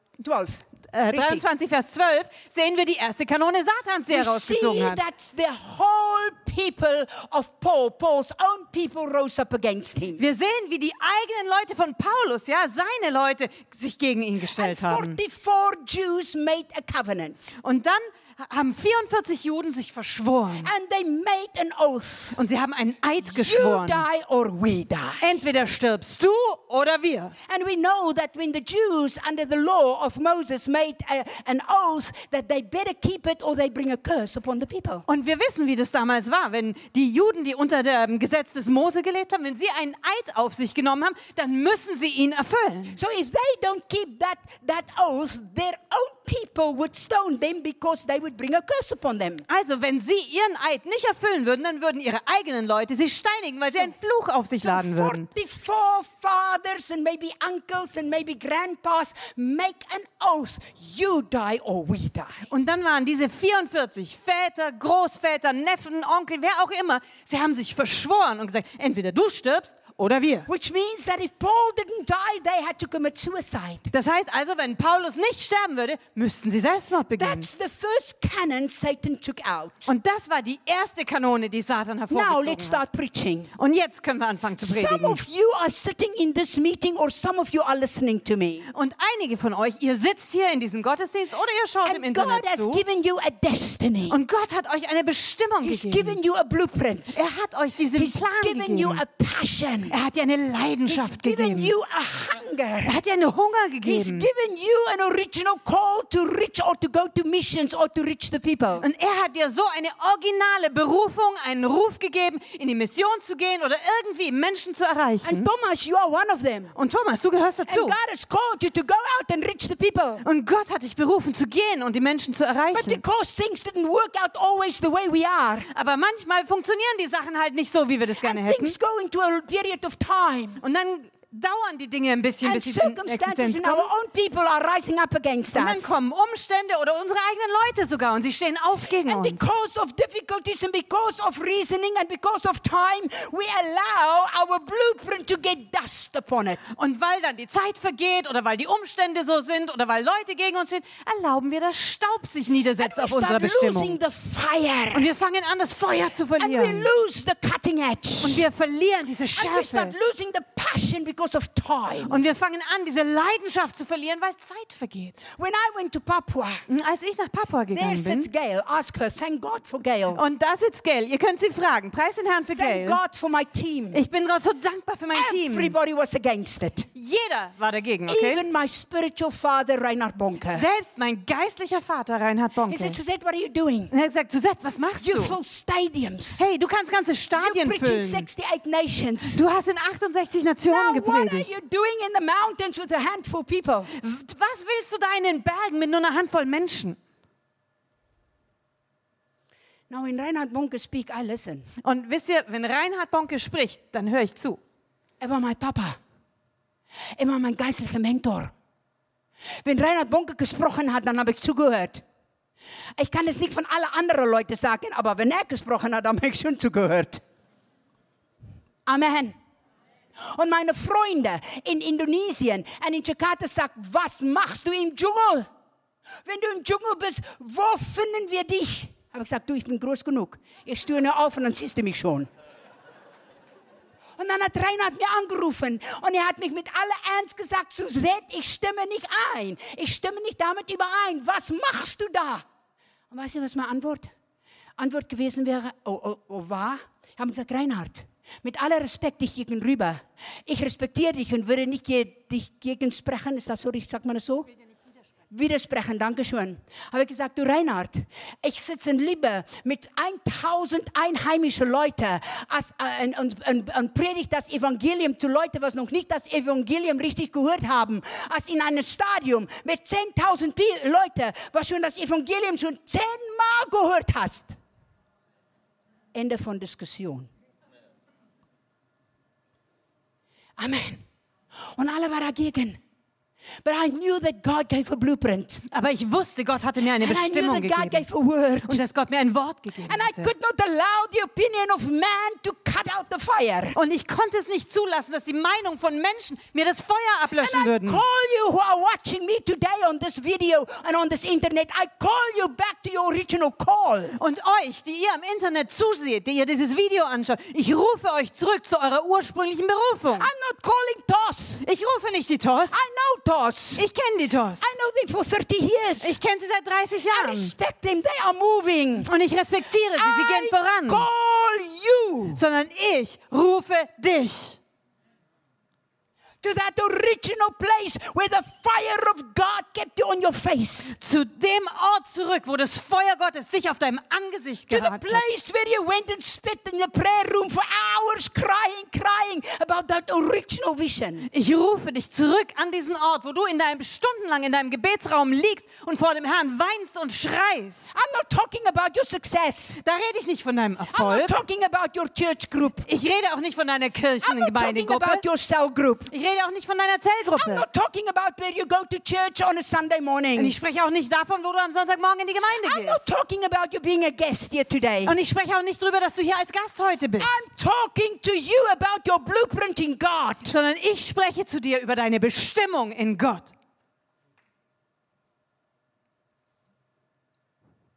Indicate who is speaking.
Speaker 1: 12.
Speaker 2: äh,
Speaker 1: Richtig.
Speaker 2: 23, Vers 12, sehen wir die erste Kanone Satans, die er
Speaker 1: We see
Speaker 2: rausgezogen hat.
Speaker 1: that the whole people of Paul, Paul's own people, rose up against him.
Speaker 2: Wir sehen, wie die eigenen Leute von Paulus, ja, seine Leute, sich gegen ihn
Speaker 1: And
Speaker 2: gestellt haben.
Speaker 1: 44 Jews made a covenant.
Speaker 2: Und dann haben 44 Juden sich verschworen.
Speaker 1: And they made an oath.
Speaker 2: Und sie haben einen Eid
Speaker 1: You
Speaker 2: geschworen.
Speaker 1: die or we die.
Speaker 2: Entweder stirbst du oder wir.
Speaker 1: And we know that when the Jews, under the law of Moses, made a, an oath that they better keep it or they bring a curse upon the people.
Speaker 2: Und wir wissen, wie das damals war. Wenn die Juden, die unter dem Gesetz des Mose gelebt haben, wenn sie einen Eid auf sich genommen haben, dann müssen sie ihn erfüllen.
Speaker 1: So if they don't keep that, that oath, their own people would stone them because they would bring a curse upon them.
Speaker 2: Also, wenn sie ihren Eid nicht erfüllen würden, dann würden ihre eigenen Leute sie steinigen, weil sie einen Fluch auf sich
Speaker 1: So
Speaker 2: laden würden.
Speaker 1: 44 fathers and maybe uncles and maybe grandpas make an oath you die or we die.
Speaker 2: Und dann waren diese 44 Väter, Großväter, Neffen, Onkel, wer auch immer, sie haben sich verschworen und gesagt, entweder du stirbst oder wir.
Speaker 1: Which means that if Paul didn't die, they had to commit suicide.
Speaker 2: Das heißt also, wenn Paulus nicht sterben würde, müssten sie Selbstmord begehen.
Speaker 1: That's the first cannon Satan took out.
Speaker 2: Und das war die erste Kanone, die Satan
Speaker 1: Now
Speaker 2: hervorgezogen
Speaker 1: let's
Speaker 2: hat.
Speaker 1: start preaching.
Speaker 2: Und jetzt können wir anfangen zu
Speaker 1: Some
Speaker 2: predigen.
Speaker 1: of you are sitting in this meeting or some of you are listening to me.
Speaker 2: Und einige von euch, ihr sitzt hier in diesem Gottesdienst oder ihr schaut im
Speaker 1: And God
Speaker 2: Internet
Speaker 1: has
Speaker 2: zu.
Speaker 1: given you a destiny.
Speaker 2: Und Gott hat euch eine Bestimmung
Speaker 1: He's
Speaker 2: gegeben.
Speaker 1: given you a blueprint.
Speaker 2: Er hat euch diesen
Speaker 1: He's
Speaker 2: Plan
Speaker 1: given you
Speaker 2: gegeben.
Speaker 1: a passion.
Speaker 2: Er hat dir eine
Speaker 1: He's
Speaker 2: Leidenschaft
Speaker 1: given
Speaker 2: gegeben.
Speaker 1: you a hunger.
Speaker 2: Er hat dir einen Hunger
Speaker 1: He's
Speaker 2: gegeben.
Speaker 1: given you an original call to reach or to go to missions or to reach the people.
Speaker 2: Und er hat dir so eine originale Berufung, einen Ruf gegeben, in die Mission zu gehen oder irgendwie Menschen zu erreichen.
Speaker 1: And Thomas, you are one of them.
Speaker 2: Und Thomas, du gehörst dazu.
Speaker 1: And God has called you to go out and reach the people.
Speaker 2: Und Gott hat dich berufen, zu gehen und die Menschen zu
Speaker 1: But
Speaker 2: erreichen.
Speaker 1: because things didn't work out always the way we are,
Speaker 2: Aber manchmal funktionieren die Sachen halt nicht so, wie wir das gerne
Speaker 1: and
Speaker 2: hätten.
Speaker 1: things go into a period of time.
Speaker 2: Und dann dauern die Dinge ein bisschen,
Speaker 1: And
Speaker 2: bis sie in
Speaker 1: circumstances
Speaker 2: Existenz
Speaker 1: in
Speaker 2: kommen.
Speaker 1: our own people are rising up against
Speaker 2: Und dann
Speaker 1: us.
Speaker 2: kommen Umstände oder unsere eigenen Leute sogar und sie stehen auf gegen
Speaker 1: And
Speaker 2: uns.
Speaker 1: because of difficulties and because of reasoning and because of time, we allow our blueprint to get dust upon it.
Speaker 2: Und weil dann die Zeit vergeht oder weil die Umstände so sind oder weil Leute gegen uns stehen, erlauben wir, dass Staub sich niedersetzt
Speaker 1: And
Speaker 2: auf
Speaker 1: we
Speaker 2: unserer
Speaker 1: start losing
Speaker 2: Bestimmung.
Speaker 1: the fire.
Speaker 2: Und wir fangen an, das Feuer zu
Speaker 1: And we
Speaker 2: verlieren.
Speaker 1: lose the cutting edge.
Speaker 2: Und wir verlieren diese
Speaker 1: And we start
Speaker 2: Schärfe.
Speaker 1: losing the passion because of time.
Speaker 2: Und wir fangen an, diese Leidenschaft zu verlieren, weil Zeit vergeht.
Speaker 1: When I went to Papua,
Speaker 2: Und Als ich nach Papua
Speaker 1: there
Speaker 2: gegangen
Speaker 1: sits
Speaker 2: bin,
Speaker 1: Gail. Ask her. Thank God for Gail.
Speaker 2: und da sitzt Gail, ihr könnt sie fragen, preis den Herrn für
Speaker 1: Thank
Speaker 2: Oh, Gail.
Speaker 1: God for my team.
Speaker 2: Ich bin Gott so dankbar für mein Team.
Speaker 1: Everybody was against it.
Speaker 2: Jeder war dagegen, okay?
Speaker 1: Even my spiritual father, Reinhard Bonke.
Speaker 2: Selbst mein geistlicher Vater Reinhard
Speaker 1: He
Speaker 2: Bonke.
Speaker 1: said, Suzette, what are you doing?
Speaker 2: Und er hat gesagt, Suzette, was machst
Speaker 1: You
Speaker 2: du?
Speaker 1: full stadiums.
Speaker 2: Hey, du kannst ganze
Speaker 1: You're
Speaker 2: Stadien
Speaker 1: preaching
Speaker 2: füllen.
Speaker 1: 68 nations.
Speaker 2: Du hast in 68
Speaker 1: Now,
Speaker 2: Nationen
Speaker 1: what are
Speaker 2: gepredigt.
Speaker 1: you doing in the mountains with a handful people?
Speaker 2: Was willst du da in den Bergen mit nur einer Handvoll Menschen?
Speaker 1: Now, when Reinhard Bonke speak, I listen.
Speaker 2: Und wisst ihr, wenn Reinhard Bonke spricht, dann höre ich zu.
Speaker 1: Er war mein Papa. Er war mein geistlicher Mentor. Wenn Reinhard Bonke gesprochen hat, dann habe ich zugehört. Ich kann es nicht von alle anderen Leuten sagen, aber wenn er gesprochen hat, dann habe ich schon zugehört. Amen. Und meine Freunde in Indonesien und in Jakarta sagen, was machst du im Dschungel? Wenn du im Dschungel bist, wo finden wir dich? Habe ich gesagt, du, ich bin groß genug. Ich stöhne auf und dann siehst du mich schon. Und dann hat Reinhard mir angerufen und er hat mich mit aller Ernst gesagt, Suzette, ich stimme nicht ein. Ich stimme nicht damit überein. Was machst du da? Und weißt du, was meine Antwort? Antwort gewesen wäre, oh, oh, oh war? Ich habe gesagt, Reinhard, mit aller Respekt dich gegenüber, ich respektiere dich und würde nicht je, dich gegen sprechen. Ist das so richtig? Sagt man das so? widersprechen. Dankeschön. Habe ich gesagt, du Reinhard, ich sitze in Liebe mit 1000 einheimischen Leuten als, äh, und, und, und, und predige das Evangelium zu Leuten, was noch nicht das Evangelium richtig gehört haben. Als in einem Stadium mit 10.000 Pi- Leuten, was schon das Evangelium schon zehnmal gehört hast. Ende von Diskussion. Amen. Und alle waren dagegen. But I knew that God gave a blueprint.
Speaker 2: Aber ich wusste, Gott hatte mir eine
Speaker 1: and I knew
Speaker 2: Bestimmung
Speaker 1: that God
Speaker 2: gegeben.
Speaker 1: gave a word.
Speaker 2: Und er dass Gott mir ein Wort gegeben
Speaker 1: And I
Speaker 2: hatte.
Speaker 1: could not allow the opinion of man to cut out the fire.
Speaker 2: Und ich konnte es nicht zulassen, dass die Meinung von Menschen mir das Feuer ablöschen
Speaker 1: And I
Speaker 2: würden.
Speaker 1: call you who are watching me today on this video and on this internet. I call you back to your original call.
Speaker 2: Und euch, die ihr im Internet zuseht, die ihr dieses Video anschaut, ich rufe euch zurück zu eurer ursprünglichen Berufung.
Speaker 1: I'm not calling Toss.
Speaker 2: Ich rufe nicht die TOS.
Speaker 1: I know Toss.
Speaker 2: Ich kenne die TOS.
Speaker 1: I know them for 30 years.
Speaker 2: Ich kenne sie seit 30
Speaker 1: I
Speaker 2: Jahren.
Speaker 1: respect them. They are moving.
Speaker 2: Und ich respektiere sie. Sie gehen
Speaker 1: I
Speaker 2: voran.
Speaker 1: call you
Speaker 2: Sondern ich rufe dich.
Speaker 1: to that original place where the fire of God kept you on your face.
Speaker 2: zu dem Ort zurück, wo das Feuer Gottes dich auf deinem Angesicht
Speaker 1: to the
Speaker 2: gehakt hat.
Speaker 1: place where you went and spit in the prayer room for hours, crying, crying about that original vision.
Speaker 2: Ich rufe dich zurück an diesen Ort, wo du in deinem stundenlang in deinem Gebetsraum liegst und vor dem Herrn weinst und schreist.
Speaker 1: I'm not talking about your success.
Speaker 2: Da rede ich nicht von deinem
Speaker 1: I'm
Speaker 2: Erfolg.
Speaker 1: not talking about your church group.
Speaker 2: Ich rede auch nicht von deiner
Speaker 1: I'm not talking
Speaker 2: Kirchengemeindegruppe.
Speaker 1: about your cell group.
Speaker 2: Ich rede auch nicht von deiner
Speaker 1: I'm
Speaker 2: Zellgruppe.
Speaker 1: not talking about where you go to church on a Sunday
Speaker 2: Und
Speaker 1: morning.
Speaker 2: ich spreche auch nicht davon, wo du am Sonntagmorgen in die
Speaker 1: I'm
Speaker 2: Gemeinde
Speaker 1: not
Speaker 2: gehst.
Speaker 1: talking about you being a guest here today.
Speaker 2: Und ich spreche auch nicht darüber, dass du hier als Gast heute bist.
Speaker 1: I'm talking to you about your blueprint in God.
Speaker 2: Sondern ich spreche zu dir über deine Bestimmung in Gott.